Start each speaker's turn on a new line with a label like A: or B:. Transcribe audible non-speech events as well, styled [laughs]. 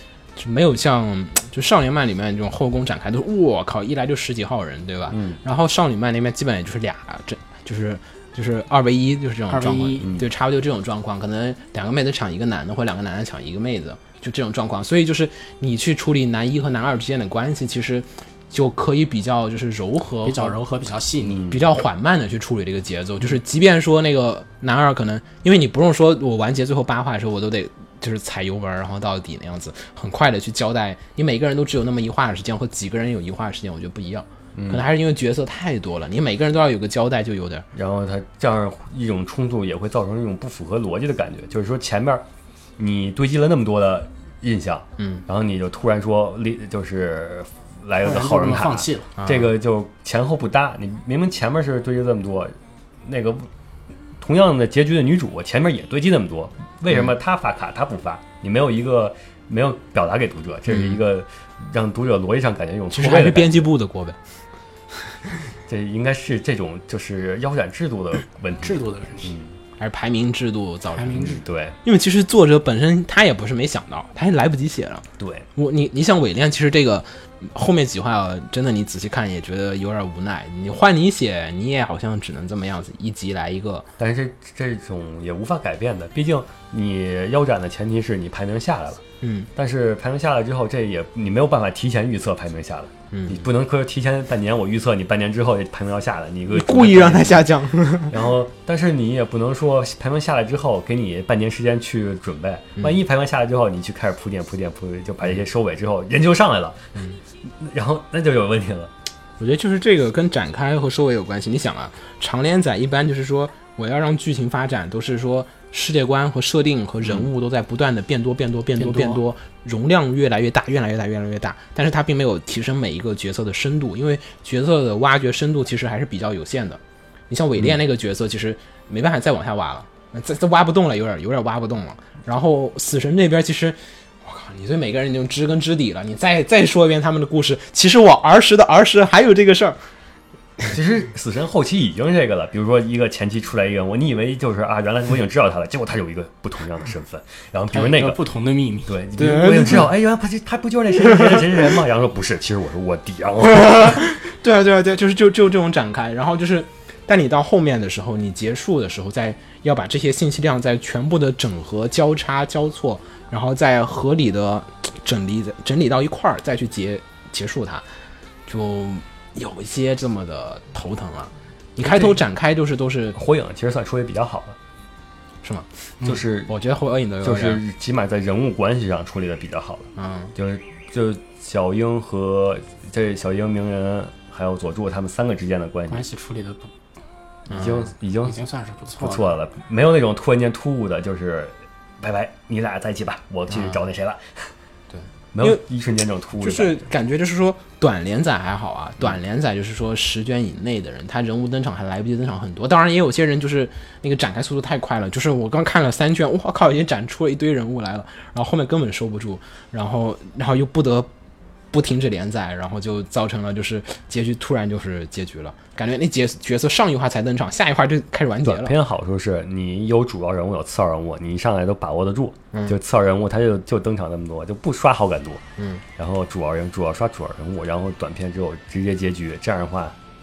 A: 就没有像就少年漫里面这种后宫展开都是我靠一来就十几号人对吧？嗯，然后少女漫那边基本也就是俩这就是。就是二 v 一，就是这种状
B: 2v1
A: 况，对，差不多就这种状况，可能两个妹子抢一个男的，或两个男的抢一个妹子，就这种状况。所以就是你去处理男一和男二之间的关系，其实就可以比较就是柔和，
B: 比较柔和，比较细
C: 嗯
B: 腻。
A: 比较缓慢的去处理这个节奏，就是即便说那个男二可能，因为你不用说我完结最后八话的时候，我都得 [laughs] 就是踩油门儿然后到底那样子，很快的去交代。你每个人都只有那么一话的时间，或几个人有一话的时间，我觉得不一样。可能还是因为角色太多了，你每个人都要有个交代，就有点儿
C: 然后它这样一种冲突也会造成一种不符合逻辑的感觉，就是说前面你堆积了那么多的印象，
A: 嗯，
C: 然后你就突然说立就是来
B: 不
C: 个
B: 然
C: 好
B: 就
C: 人啊
B: 能
C: 卡，
B: 放弃了，
A: 啊嗯
C: 这个就前后不搭。你明明前面是堆积这么多，那个同样的结局的女主前面也堆积那么多，为什么
A: 嗯
C: 她发卡她不发？你没有一个没有表达给读者，这是一个让读者逻辑上感觉一种
A: 嗯其
C: 错
A: 实还
C: 位
A: 是
C: 的感
A: 编
C: 觉。
A: 辑部的锅呗。
C: 这应该是这种就是腰斩制度的问题。
B: 制度的问题，
C: 嗯
A: 还是排名制度造
B: 排
A: 成
B: 名
A: 的，
B: 制度。
C: 对
A: 因为其实作者本身他也不是没想到，他也来不及写了，
C: 对，
A: 我你你像伪恋，其实这个后面几话、啊、真的你仔细看也觉得有点无奈。你换你写，你也好像只能这么样子，一集来一个。
C: 但是这这种也无法改变的，毕竟你腰斩的前提是你排名下来了。
A: 嗯，
C: 但是排名下来之后，这也你没有办法提前预测排名下来，
A: 嗯
C: 你不能说提前半年我预测你半年之后这排名要下来，你个
A: 故意让它，下降。
C: [laughs] 然后但是你也不能说排名下来之后给你半年时间去准备，
A: 嗯
C: 万一排名下来之后你去开始铺垫铺垫铺垫，就把这些收尾之后人就上来了，
A: 嗯
C: [laughs] 然后那就有问题了，
A: 我觉得就是这个跟展开和收尾有关系。你想啊，长连载一般就是说我要让剧情发展，都是说世界观和设定和人物都在不断的变多、变多、变多、
B: 变
A: 变
B: 多
A: 多，容量越来越大、越来越大、越来越大。但是它并没有提升每一个角色的深度，因为角色的挖掘深度其实还是比较有限的。你像伪恋那个角色，其实没办法再往下挖了，那再再挖不动了，有点有点挖不动了。然后死神这边其实。我靠，你对每个人已经知根知底了，你再再说一遍他们的故事。其实我儿时的儿时还有这个事儿，
C: 其实死神后期已经这个了，比如说一个前期出来一个人物，你以为就是啊，原来我已经知道他了，结果他有一个不同样的身份，然后比如那个
B: 哎不同的秘密，
C: 对，你比如我已经知道，哎，原来他是他不就是那谁谁谁谁谁吗？然后说不是，其实我是卧底，然后
A: 对啊，对啊，对啊，就是就就这种展开，然后就是，但你到后面的时候，你结束的时候，再要把这些信息量再全部的整合、交叉、交错，然后再合理的整理、整理到一块儿，再去结结束它，就有一些这么的头疼了。你开头展开就是都是
C: 火影其实算出的比较好了，
A: 是吗？
C: 就是
A: 我觉得火影的有
C: 嗯就
A: 点
C: 是起码在人物关系上处理的比较好了，
A: 嗯
C: 就是就是小樱和这小樱鸣人还有佐助他们三个之间的关
B: 关
C: 系
B: 系处理的不
C: 嗯已
B: 啊
C: 经已经
B: 已经算是不错
C: 不
B: 了。
C: 错了，没有那种突然间突兀的，就是拜拜，你俩在一起吧，我去找那谁了，
A: 啊对，
C: 没有一瞬间这种突兀
A: 就
C: 的，
A: 是感觉就是说短连载还好啊，短连载就是说十卷以内的人，他人物登场还来不及登场很多。当然也有些人就是那个展开速度太快了，就是我刚看了三卷，我靠，已经展出了一堆人物来了，然后后面根本收不住，然后然后又不得不停止连载，然后就造成了就是结局突然就是结局了，感觉那角角色上一话才登场，下一话就开始完结
C: 短
A: 了。
C: 片好处是你有主要人物，有次要人物，你一上来都把握得住。就次要人物，他就就登场那么多，就不刷好感度。
A: 嗯，
C: 然后主要人主要刷主要人物，然后短片只有直接结局，这样的话